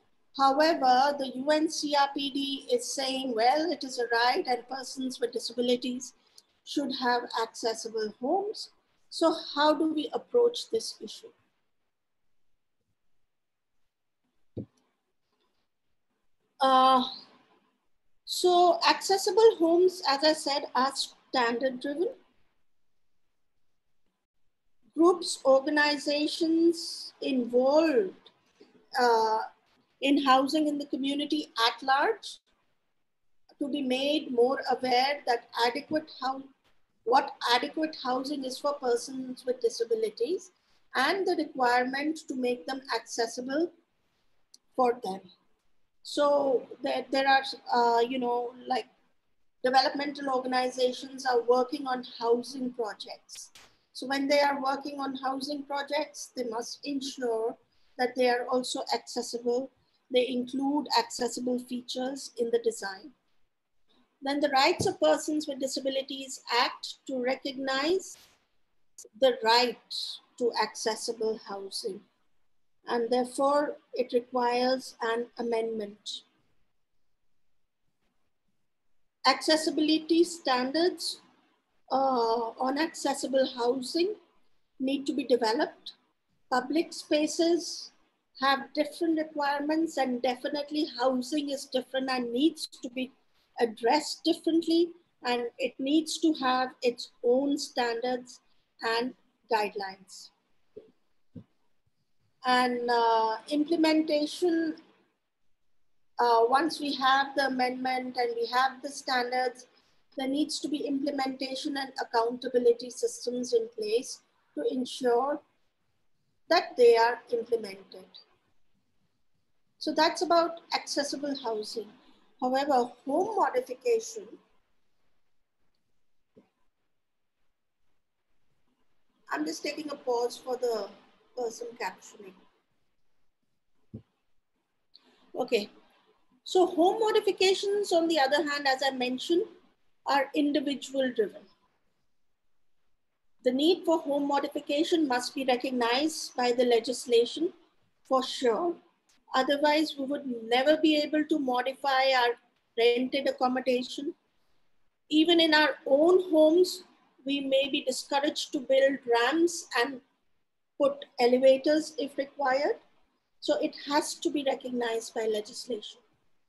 However, the UNCRPD is saying, well, it is a right and persons with disabilities should have accessible homes. So how do we approach this issue? Uh, so accessible homes, as I said, are standard driven. Groups, organizations involved uh, in housing in the community at large to be made more aware that adequate how, what adequate housing is for persons with disabilities and the requirement to make them accessible for them. So there, there are, uh, you know, like developmental organizations are working on housing projects. So when they are working on housing projects, they must ensure that they are also accessible. They include accessible features in the design. Then the Rights of Persons with Disabilities Act to recognize the right to accessible housing and therefore it requires an amendment. Accessibility standards uh, on accessible housing need to be developed. Public spaces have different requirements and definitely housing is different and needs to be addressed differently and it needs to have its own standards and guidelines and uh, implementation, uh, once we have the amendment and we have the standards, there needs to be implementation and accountability systems in place to ensure that they are implemented. So that's about accessible housing. However, home modification I'm just taking a pause for the person captioning. Okay, so home modifications on the other hand, as I mentioned, are individual driven. The need for home modification must be recognized by the legislation for sure. Otherwise, we would never be able to modify our rented accommodation. Even in our own homes, we may be discouraged to build ramps and put elevators if required. So it has to be recognized by legislation.